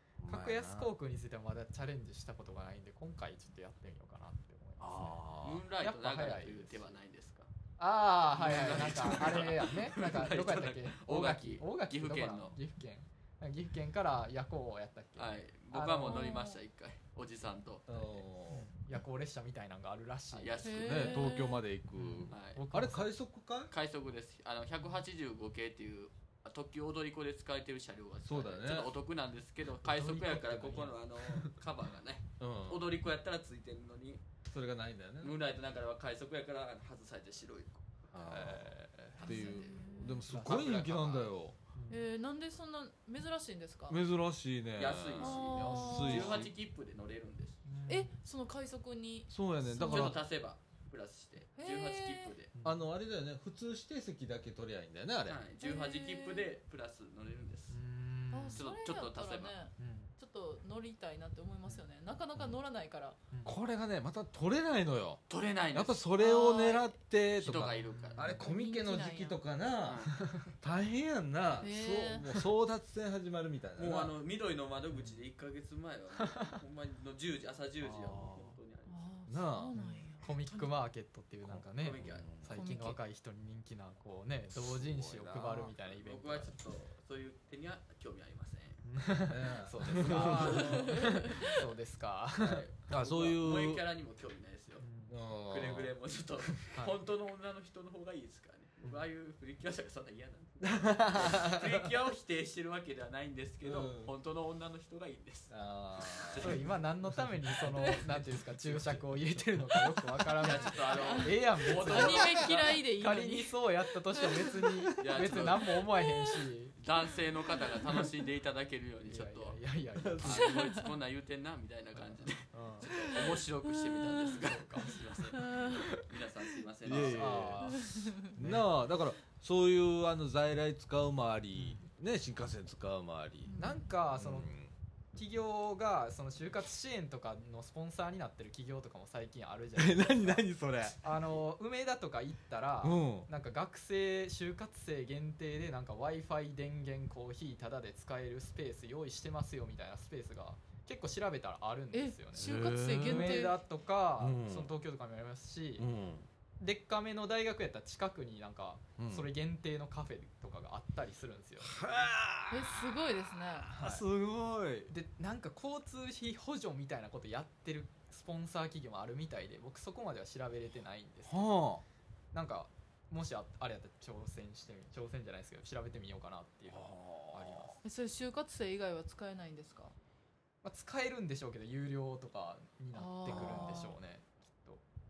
格安航空についてはまだチャレンジしたことがないんで今回ちょっとやってみようかなって思いますねあムーンライト長いという手はないですかああはいはいなんかあれやねなんかどこやったっけ大垣大垣岐阜県のどこな岐阜県岐阜県から夜行をやったっけ、はい僕はもう乗りました一回おじさんとあお夜行列車みたいなのがあるらしいあ安くへーーね東京まで行く、うんはい僕もあれ快速かい快速ですあの185系っていうあ特急踊り子で使えてる車両が使そえてうだねちょっとお得なんですけど快速やからここの あのカバーがねうん踊り子やったらついてるのにそれがないんだよね、ムーンライトなんかは快速やから外されて白いあえーっていうでもすっごい人気なんだよーえーなんでそんな珍しいんですか珍しいね安いしあ安いし18切符で乗れるんですえその快速にそうやねだかちょらっと足せばプラスしてへ18ー切符で、あのあれだよね普通指定席だけ取りゃいいんだよねあれ、はい、18切符でプラス乗れるんです、うんあちそょれっとやったちょらっと足せねばうんちょっと乗りたいなって思いますよねなかなか乗らないからこれがねまた取れないのよ取れないんやっでぱすそれを狙ってと人かがいるからあれコミケの時期とかはな大変やんな、へそうもう争奪戦始まるみたいいなもうあなの緑の窓口で1か月 前はもうほんまにの10時朝10時はもう本当にあれあーなあそうなんやコミックマーケットっていうなんかねコミケある最近の若い人に人気なこうね同人誌を配るみたいなイベント僕はちょっとそういう手には興味ありませんそうですか そうですかあそういう萌えキャラにも興味ないですよくれぐれももちょっと本当の女の人の方がいいですからね僕ああいうプリキュア者がそんな嫌なんでプリキュアを否定してるわけではないんですけど、うん本当の女の人がいいんですあ ーそう今何のためにそのなんていうんですか注釈を入れてるのかよくわからいなやいちょっとあのええやん別大ア人ニメに嫌いでいいの仮ににそうやったとしても別にいや別に何も思えへんし男性の方が楽しんでいただけるようにちょっといやいやいやいやあこいつこんなん言うてんなみたいな感じで面白くしてみたんですがすいません皆さんすいませんいえいえあなあだからそういうあの在来使うもあり、ね、新幹線使うもあり、ーなんかそのうん企業がその就活支援とかのスポンサーになってる企業とかも最近あるじゃないえですか何何それあの梅田とか行ったら、うんなんか学生就活生限定でなんか w i f i 電源コーヒータダで使えるスペース用意してますよみたいなスペースが結構調べたらあるんえですよね就活生限梅定田とか、うんその東京とかにもありますしう、んでっかめの大学やったら近くになんかうんそれ限定のカフェとかがあったりするんですよ、はえすごいですねあすごいでなんか交通費補助みたいなことやってるスポンサー企業もあるみたいで僕そこまでは調べれてないんですけどはなんかもしああれやったら挑戦してみ挑戦じゃないですけど調べてみようかなっていうあのがありますえそれ就活生以外は使えないんですかまあ、使えるんでしょうけど有料とかになってくるんでしょうねきっと